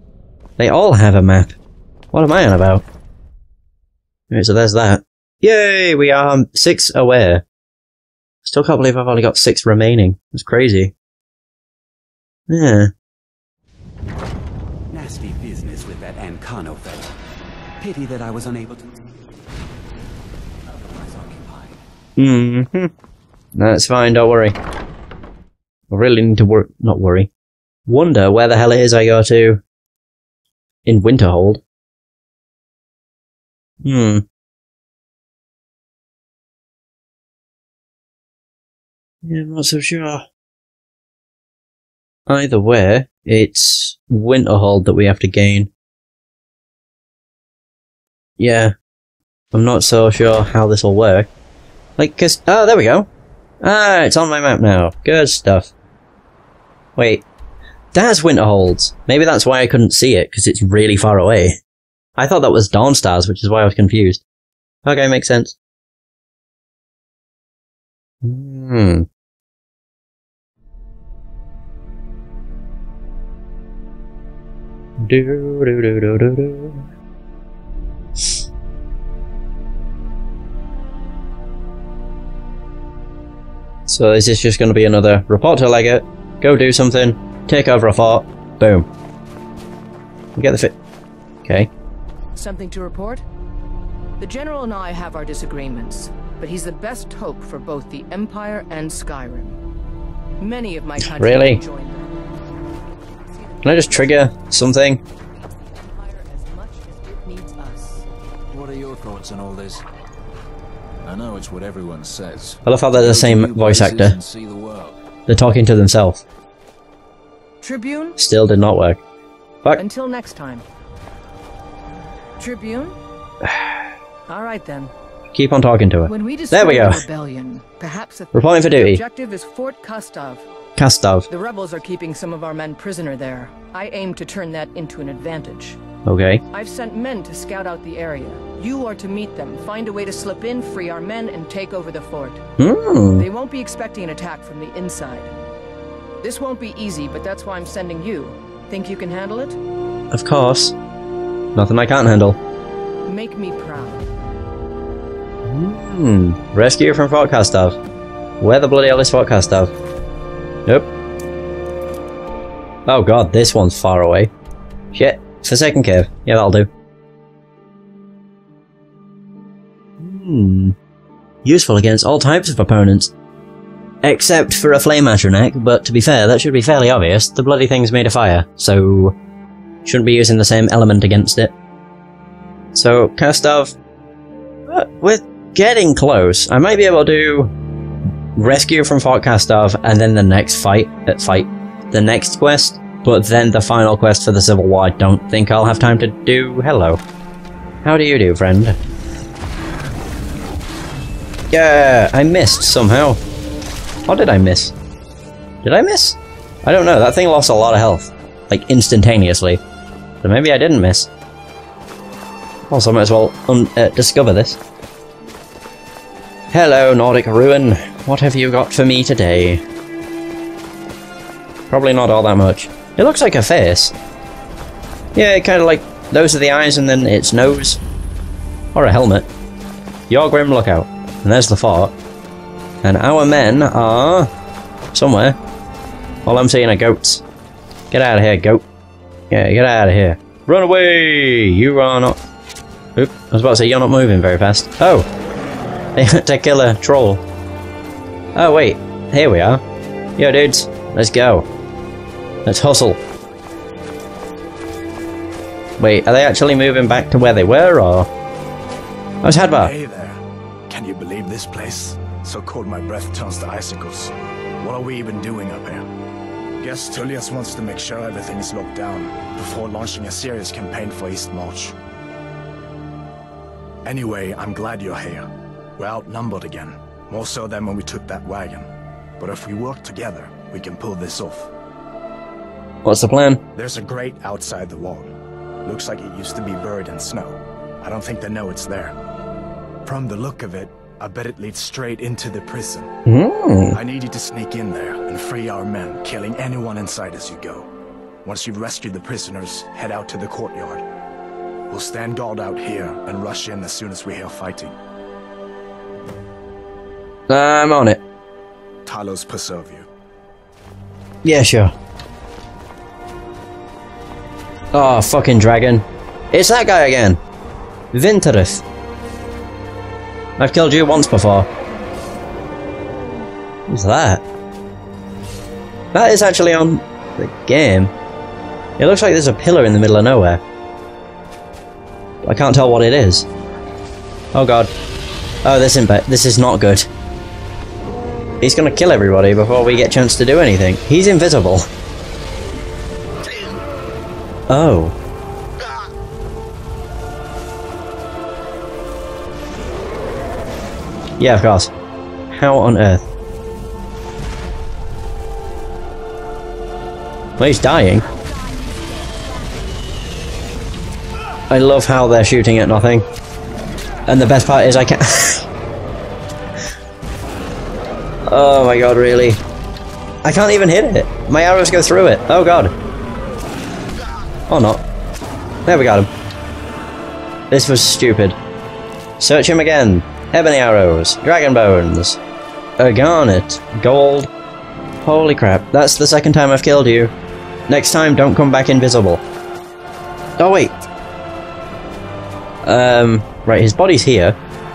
They all have a map. What am I on about? Right, so there's that. Yay! We are um, six aware. Still can't believe I've only got six remaining. It's crazy. Yeah. Pity that I was unable to... Occupied. hmm That's fine, don't worry. I really need to wor- not worry. Wonder where the hell it is I go to in Winterhold. Hmm. Yeah, I'm not so sure. Either way, it's Winterhold that we have to gain. Yeah. I'm not so sure how this will work. Like, cause, oh, there we go. Ah, it's on my map now. Good stuff. Wait. That's Winterholds. Maybe that's why I couldn't see it, because it's really far away. I thought that was Dawnstars, which is why I was confused. Okay, makes sense. Hmm. Do do do do do do. So is this just going to be another report to Legate, go do something, take over a fort, boom. Get the fit. Okay. Something to report? The General and I have our disagreements, but he's the best hope for both the Empire and Skyrim. Many of my countrymen Really? Can I just trigger something? Your thoughts on all this? I know it's what everyone says. I love how they're the same voice actor. the. They're talking to themselves. Tribune, Still did not work. Fuck. until next time. Tribune? All right then. Keep on talking to her. When we There we go. rebellion, perhaps the Reporting for duty. objective is Fort Kustov. Kastav. The rebels are keeping some of our men prisoner there. I aim to turn that into an advantage. Okay. I've sent men to scout out the area. You are to meet them, find a way to slip in, free our men, and take over the fort. Hmm. They won't be expecting an attack from the inside. This won't be easy, but that's why I'm sending you. Think you can handle it? Of course. Nothing I can't handle. Make me proud. Hmm. Rescue from Fort Kastav. Where the bloody hell is Fort Kastav? Nope. Oh god, this one's far away. Shit. Forsaken Cave. Yeah, that'll do. Hmm. Useful against all types of opponents. Except for a flame atronach, but to be fair, that should be fairly obvious. The bloody thing's made of fire, so... Shouldn't be using the same element against it. So, Kastav... uh, We're getting close. I might be able to rescue from Fort Kastav and then the next fight, uh, fight, the next quest, but then the final quest for the Civil War I don't think I'll have time to do. Hello. How do you do, friend? Yeah, I missed somehow. How did I miss? Did I miss? I don't know, that thing lost a lot of health. Like, instantaneously. So maybe I didn't miss. Also, might as well un uh, discover this. Hello, Nordic Ruin. What have you got for me today? Probably not all that much. It looks like a face. Yeah, kind of like those are the eyes and then its nose. Or a helmet. Your grim lookout. And there's the fort. And our men are... somewhere. All I'm seeing are goats. Get out of here, goat. Yeah, get out of here. Run away! You are not... Oop, I was about to say, you're not moving very fast. Oh! To kill a troll. Oh, wait. Here we are. Yo, dudes. Let's go. Let's hustle. Wait, are they actually moving back to where they were, or...? Oh, it's Hadvar. Hey there. Can you believe this place? So cold my breath turns to icicles. What are we even doing up here? Guess Tullius wants to make sure everything is locked down before launching a serious campaign for East March. Anyway, I'm glad you're here. We're outnumbered again, more so than when we took that wagon. But if we work together, we can pull this off. What's the plan? There's a grate outside the wall. Looks like it used to be buried in snow. I don't think they know it's there. From the look of it, I bet it leads straight into the prison. Hmm. I need you to sneak in there and free our men, killing anyone inside as you go. Once you've rescued the prisoners, head out to the courtyard. We'll stand guard out here and rush in as soon as we hear fighting. I'm on it. Talos preserve you. Yeah, sure. Oh, fucking dragon. It's that guy again. Vinterith. I've killed you once before. Who's that? That is actually on the game. It looks like there's a pillar in the middle of nowhere. I can't tell what it is. Oh god. Oh, this this is not good. He's gonna kill everybody before we get a chance to do anything. He's invisible. Oh. Yeah, of course. How on earth? Well, he's dying. I love how they're shooting at nothing. And the best part is I can't... oh my god, really? I can't even hit it. My arrows go through it. Oh god. Or not. There we got him. This was stupid. Search him again. Ebony arrows. Dragon bones. A garnet. Gold. Holy crap. That's the second time I've killed you. Next time, don't come back invisible. Oh, wait. Um, right, his body's here.